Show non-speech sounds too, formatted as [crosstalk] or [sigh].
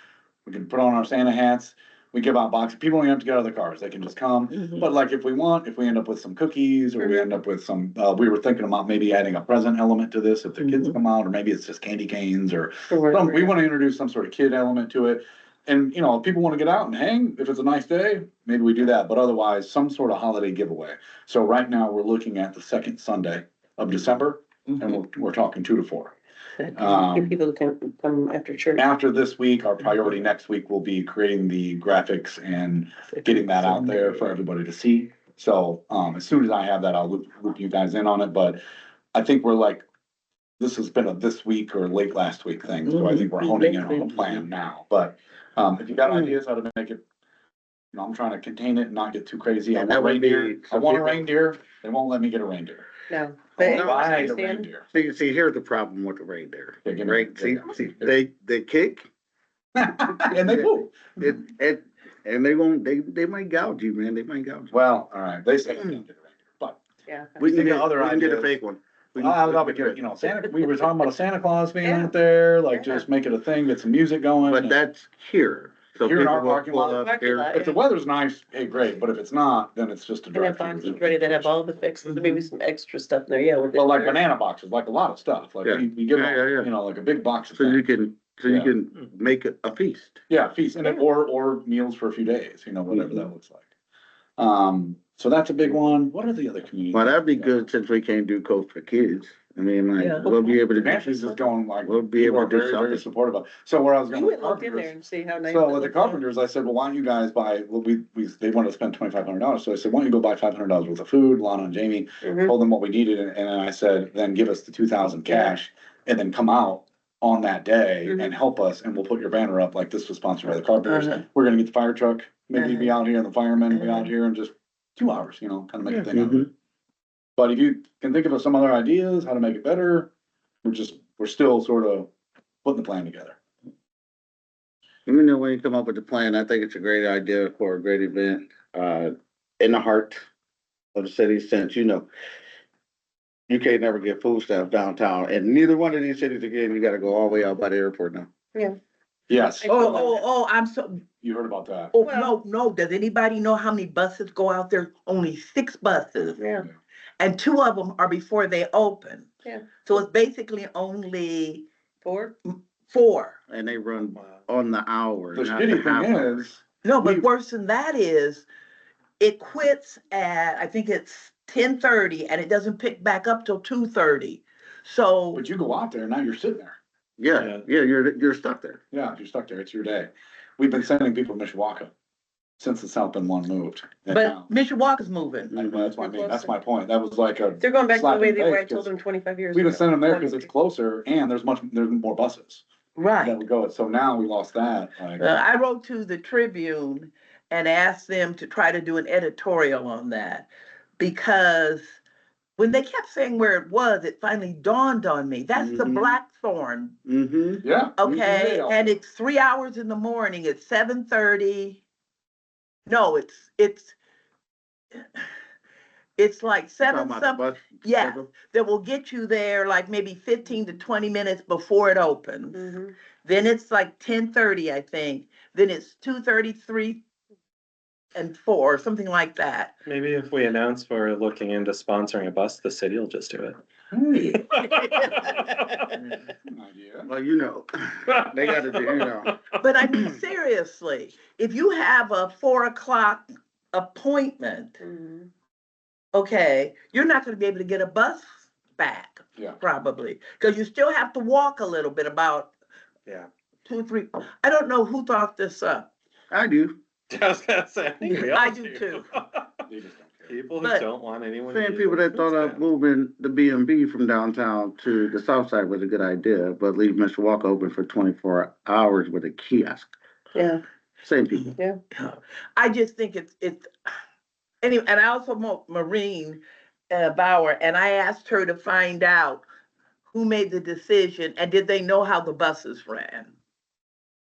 We can put on our Santa hats, we give out boxes, people don't even have to get out of their cars, they can just come. Mm-hmm. But like if we want, if we end up with some cookies or we end up with some, uh, we were thinking about maybe adding a present element to this if the kids Mhm. come out, or maybe it's just candy canes or Sure. some, we wanna introduce some sort of kid element to it. And, you know, if people wanna get out and hang, if it's a nice day, maybe we do that, but otherwise, some sort of holiday giveaway. So right now, we're looking at the second Sunday of December, and we're, we're talking two to four. Good. um, Get people to come, come after church. After this week, our priority next week will be creating the graphics and getting that out Mm-hmm. there for everybody to see. So, um, as soon as I have that, I'll loop, loop you guys in on it, but I think we're like, this has been a this week or late last week thing, so I think Mm-hmm. we're honing in on the plan now, but, um, if you Mm. got ideas how to make it, you know, I'm trying to contain it and not get too crazy. I Yeah, want that would be reindeer, I some want a people- reindeer, they won't let me get a reindeer. No. I But wanna buy I the understand. reindeer. See, see, here's the problem with the reindeer, They're gonna- right? See, they're- see, they, they kick, And they do. it, it, and they won't, they, they might gouge you, man, they might gouge. you. Well, all right, they say they don't get a reindeer, but Yeah. We can Think of get, other we can get a ideas. fake one. We can- I was we up can against, get- you know, Santa, we were talking about a Santa Claus being Yeah. out there, like Yeah. just make it a thing, get some music going. But that's here. so Here in our people will parking pull lot. up Parking here. lot. If the weather's nice, hey, great, but if it's not, then it's just a And drive. have boxes ready that have all the fixes, maybe some extra stuff in there, yeah. with the- Mm-hmm. Well, like banana boxes, like a lot of stuff, like Yeah. you, you give, Yeah, yeah, yeah. you know, like a big box of So you things. can, so you can make a a feast. Yeah, feast and it, or, or meals for a few days, you know, whatever Mm-hmm. that looks like. Um, so that's a big one. What are the other communities? Well, that'd be good since we can't do Coast for Kids. I mean, Yeah. like, we'll be able to, Nancy's just going like, we'll be people able are to do very, very something. supportive of, so where I was going. You with went looked in Carpenter's- there and see how nice. So it with the looked. carpenters, I said, well, why don't you guys buy, well, we, we, they wanted to spend twenty-five hundred dollars, so I said, why don't you go buy five hundred dollars worth of food, Lana and Jamie, Mhm. told them what we needed, and and then I said, then give us the two thousand cash, and then come out on that day and Mhm. help us, and we'll put your banner up, like this was sponsored by the carpenters, Uh-huh. we're gonna get the fire truck, maybe Uh-huh. be out here, and the firemen will be Uh-huh. out here in just two hours, you know, kind of make a thing out of it. Mhm. But if you can think of some other ideas, how to make it better, we're just, we're still sort of putting the plan together. Let me know when you come up with the plan. I think it's a great idea for a great event, uh, in the heart of the city since, you know, you can't never get food stamps downtown and neither one of these cities again, you gotta go all the way out by the airport now. Yes, Oh, oh, oh, I'm so, you heard about that. oh, Well- no, no, does anybody know how many buses go out there? Only six buses, Yeah, and two of them are before they open. Yeah. So it's basically only four, four. And they run on the hour. The not shitty half thing hour. is, No, We- but worse than that is, it quits at, I think it's ten thirty, and it doesn't pick back up till two thirty. So, but you go out there, now you're sitting there. Yeah, yeah, you're, you're stuck there. Yeah, you're stuck there. It's your day. We've been sending people to Mishawaka since the South Bend one moved. And now- but Mishawaka's moving. I- Mm-hmm. well, That's my, main- that's my point. That was like a, they're going back to the Slap way in they the were, I face, told 'cause them twenty-five years. we ago. didn't send them there because it's closer and there's much, there's more buses Right. that would go. So now we lost that. like- Uh, I wrote to the Tribune and asked them to try to do an editorial on that because when they kept saying where it was, it finally dawned on me. That's the Mhm. Blackthorn, Mm-hmm. Yeah. okay? Yeah. And it's three hours in the morning. It's seven thirty. No, it's it's it's like seven something. Yeah, that will get you there like maybe fifteen to twenty minutes before it opens. Mhm. Then it's like ten thirty, I think. Then it's two thirty, three and four, something like that. Maybe if we announce we're looking into sponsoring a bus, the city will just do Hey, it. good idea. Well, you know, [laughs] [laughs] they gotta do, you know. [laughs] But I mean, seriously, if you have a four o'clock appointment, Mhm. okay, you're not gonna be able to get a bus back. Yeah. Probably, because you still have to walk a little bit about. Yeah. Two, three, I don't know who thought this up. I do. [laughs] I was gonna say, I think we all I do too. They just don't care. People who But- don't want anyone. to Saying use people their that thought food of stamps. moving the B and B from downtown to the south side was a good idea, but leave Mishawaka open for twenty-four hours with a kiosk. Yeah, Same people. I just think it's, it's, anyway, and I also mo- Maureen uh, Bauer, and I asked her to find out who made the decision and did they know how the buses ran?